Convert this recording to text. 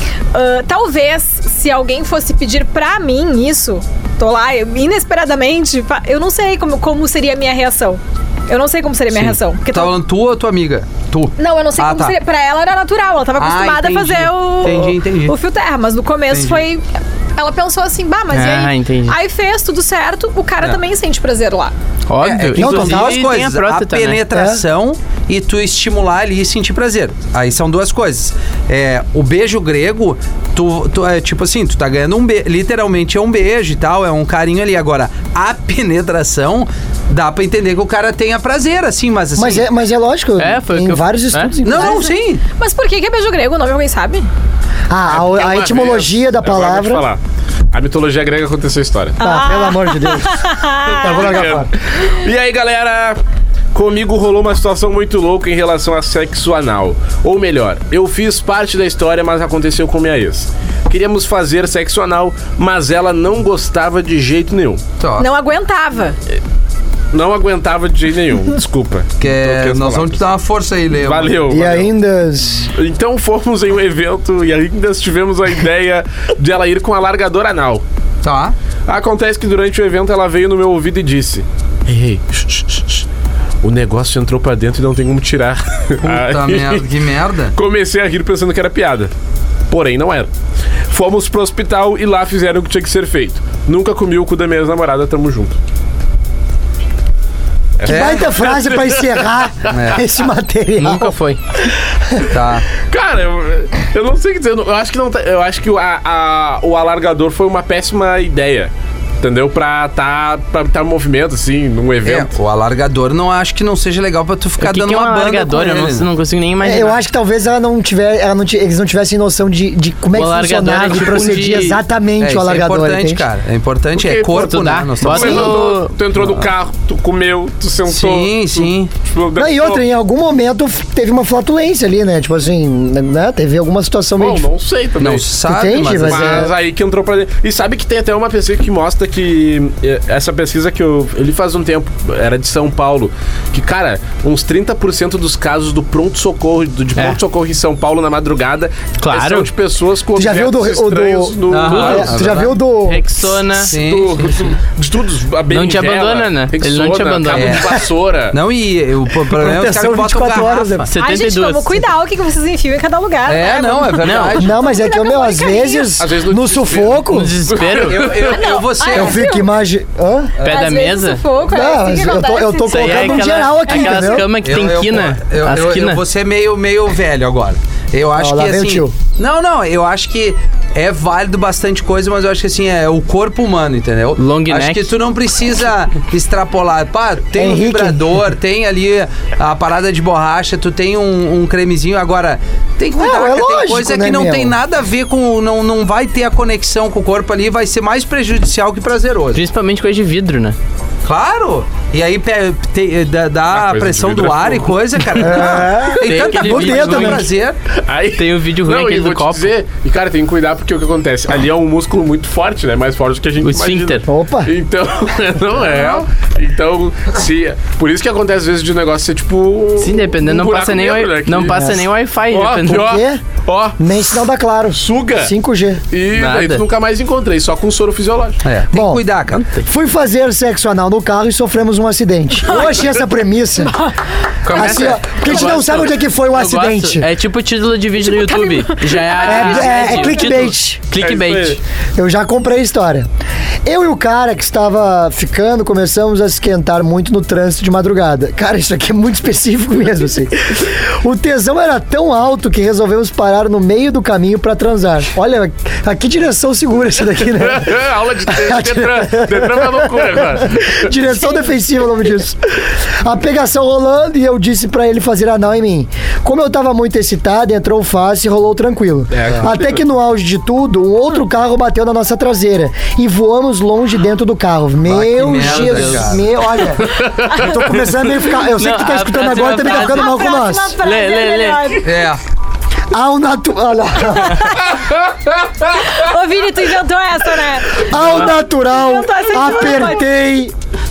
Ah, talvez, se alguém fosse pedir pra mim isso, tô lá, eu- inesperadamente, fa- eu não sei como, como seria a minha reação. Eu não sei como seria a minha Sim. reação. Porque Tu tá tal- falando tu ou tua amiga? Tu. Não, eu não sei Ah, como tá. seria. Pra ela era natural, ela tava Ah, acostumada a entendi. fazer o, Entendi, entendi. o fio terra, mas no começo Entendi. foi. Ela pensou assim, bah, mas e Ah, aí? entendi. Aí fez tudo certo, o cara É. também sente prazer lá. é Óbvio. não, É, inclusive, total, as tem Então tá, coisas. a A, próstata, né? penetração e tu estimular ali e sentir prazer. Aí são duas coisas. É, o beijo grego, tu, tu é tipo assim, tu tá ganhando um beijo. Literalmente é um beijo e tal, é um carinho ali. Agora, a penetração, dá pra entender que o cara tenha prazer, assim, mas assim. Mas é, mas é lógico, É, foi o em que eu- vários é? estudos. Não, inclusive. não, sim. Mas por que, que é beijo grego? O nome alguém sabe? Ah, a- Porque a, É uma etimologia vez- da agora eu vou te palavra. falar. A mitologia grega aconteceu a história. Tá, pelo amor de Deus. tá, vou largar fora. E aí, galera? Comigo rolou uma situação muito louca em relação a sexo anal. Ou melhor, eu fiz parte da história, mas aconteceu com minha ex. Queríamos fazer sexo anal, mas ela não gostava de jeito nenhum. Tá. Não aguentava. Não aguentava de jeito nenhum, desculpa. Que é- Troquei as nós vamos te palavras. dar uma força aí, Leo. Valeu. E valeu. ainda. Então fomos em um evento e ainda tivemos a ideia de ela ir com alargador anal. Tá. Acontece que durante o evento ela veio no meu ouvido e disse: Ei, ei, shh, shh, shh, shh. o negócio entrou pra dentro e não tem como tirar. Puta Aí, merda, Tá que merda. Comecei a rir pensando que era piada. Porém, não era. Fomos pro hospital e lá fizeram o que tinha que ser feito. Nunca comi o cu da minha namorada, tamo junto. É. Que baita frase pra encerrar É. esse material. Nunca foi. Tá. Cara, eu, eu não sei o que dizer. Eu, não- eu acho que não tá- Eu acho que o, a- a- o alargador foi uma péssima ideia. Entendeu? Pra tá, pra tá em movimento, assim, num É, evento. o alargador não acho que não seja legal pra tu ficar o que, dando que é um uma banda. Com alargador? Eu ele, não, né? não consigo nem imaginar. eu acho que talvez ela não tiver, ela não ti- eles não tivessem noção de, de como é O que alargador é funcionava e tipo procedia de- É, exatamente isso o alargador. é importante, entende? cara. É importante, Porque, é pô, corpo, tu né? dá- Nós estamos bota Mas Sim. falando. andou, tu entrou no carro, tu comeu, tu sentou. Sim, sim. Tipo, Não, e outra, hein? em algum momento f- teve uma flatulência ali, né? Tipo assim, né? Teve alguma situação meio. Bom, dif- não sei também. Não se sabe, Entende, mas, mas é- Mas aí que entrou pra dentro. E sabe que tem até uma pesquisa que mostra que. eh, Essa pesquisa que eu. Ele faz um tempo, era de São Paulo. Que, cara, uns 30% dos casos do pronto-socorro, do- de É. pronto-socorro em São Paulo na madrugada, é Claro. são de pessoas com Tu já viu o do- objetos o do- estranhos no- Aham. no- É, Ah, tu já verdade. viu do. Rexona. Sim, do- sim, sim. de é tudo, a berinjela, abandona, né? Ele não te rexona, abandona. cabo de É. vassoura. Não, e o problema é os Proteção caras botam 24 garrafa. horas, né? Ai, 72. gente, vamos cuidar o que que vocês enfiam em cada lugar. É, né? não, é verdade. Não, mas é que, meu, às Carinha. vezes, Às vezes no no desespero. sufoco, No desespero? Eu, eu, eu vou ser. Ah, eu é. fico imaginando. Hã? Pé da Às vezes mesa? sufoco, é Não, assim que eu tô- acontece. eu tô Isso aí colocando um é aquela- geral aqui, aquelas entendeu? camas é que Eu- tem eu- quina. Eu, as eu, quina. eu vou ser meio, meio velho agora. Eu acho Ó, lá que vem o assim. tio. Não, não, eu acho que é válido bastante coisa, mas eu acho que assim, é o corpo humano, entendeu? Long acho neck. que tu não precisa extrapolar. Pá, tem um Henrique. vibrador, tem ali a parada de borracha, tu tem um, um cremezinho. Agora, tem que cuidar, Não, é cara, tem lógico, coisa que né, não meu? tem nada a ver com. o- Não, não vai ter a conexão com o corpo ali, vai ser mais prejudicial que prazeroso. Principalmente coisa de vidro, né? Claro! E aí pe- te- eh, dá, dá Ah, a coisa pressão de do ar e coisa, cara. É. Tem Tem tanta aquele coisa vídeo pra né? do- prazer. Aí Tem o vídeo ruim Não, aquele e do vou te copo. dizer, e cara, tem que cuidar porque o que acontece? Ali é um músculo muito forte, né? Mais forte do que a gente O imagina. esfíncter. Opa! Então, não é. Então, se. Por isso que acontece às vezes de um negócio ser tipo. Sim, dependendo, não passa nem, o wi- não passa nem Wi-Fi. né? Ó, dependendo. ó, O quê? ó, Nem sinal da Claro. suga. 5G. E Nada. daí tu nunca mais encontrei, só com soro fisiológico. É, tem que Bom, cuidar, cara. Fui fazer sexo anal no carro e sofremos um acidente. Eu achei essa premissa. assim, ó, porque a gente Eu não gosto. sabe onde é que foi o Eu acidente. tá gosto. É tipo título de vídeo no YouTube. Já é, É- é- é título. clickbait. É Clickbait. isso Eu já comprei a história. Eu e o cara que estava ficando começamos a esquentar muito no trânsito de madrugada. Cara, isso aqui é muito específico mesmo, assim. O tesão era tão alto que resolvemos parar no meio do caminho para transar. Olha, a que direção segura essa daqui, né? Aula de de- Detran. Detran é uma loucura agora. Direção defensiva, o nome disso. A pegação rolando e eu disse pra ele fazer anal em mim. Como eu tava muito excitado, entrou fácil e rolou tranquilo. Até que no auge de tudo, um outro carro bateu na nossa traseira e voamos longe dentro do carro. Meu merda, Jesus, cara. meu, olha. Eu tô começando a meio ficar. Eu sei Não, que tu tá a escutando próxima agora também tá ficando frase- mal com Próxima nós. frase Lê, lê, é lê. melhor. É. Ao natural. Ô, Vini, tu inventou essa, né? Ao natural, Eu tô sentindo apertei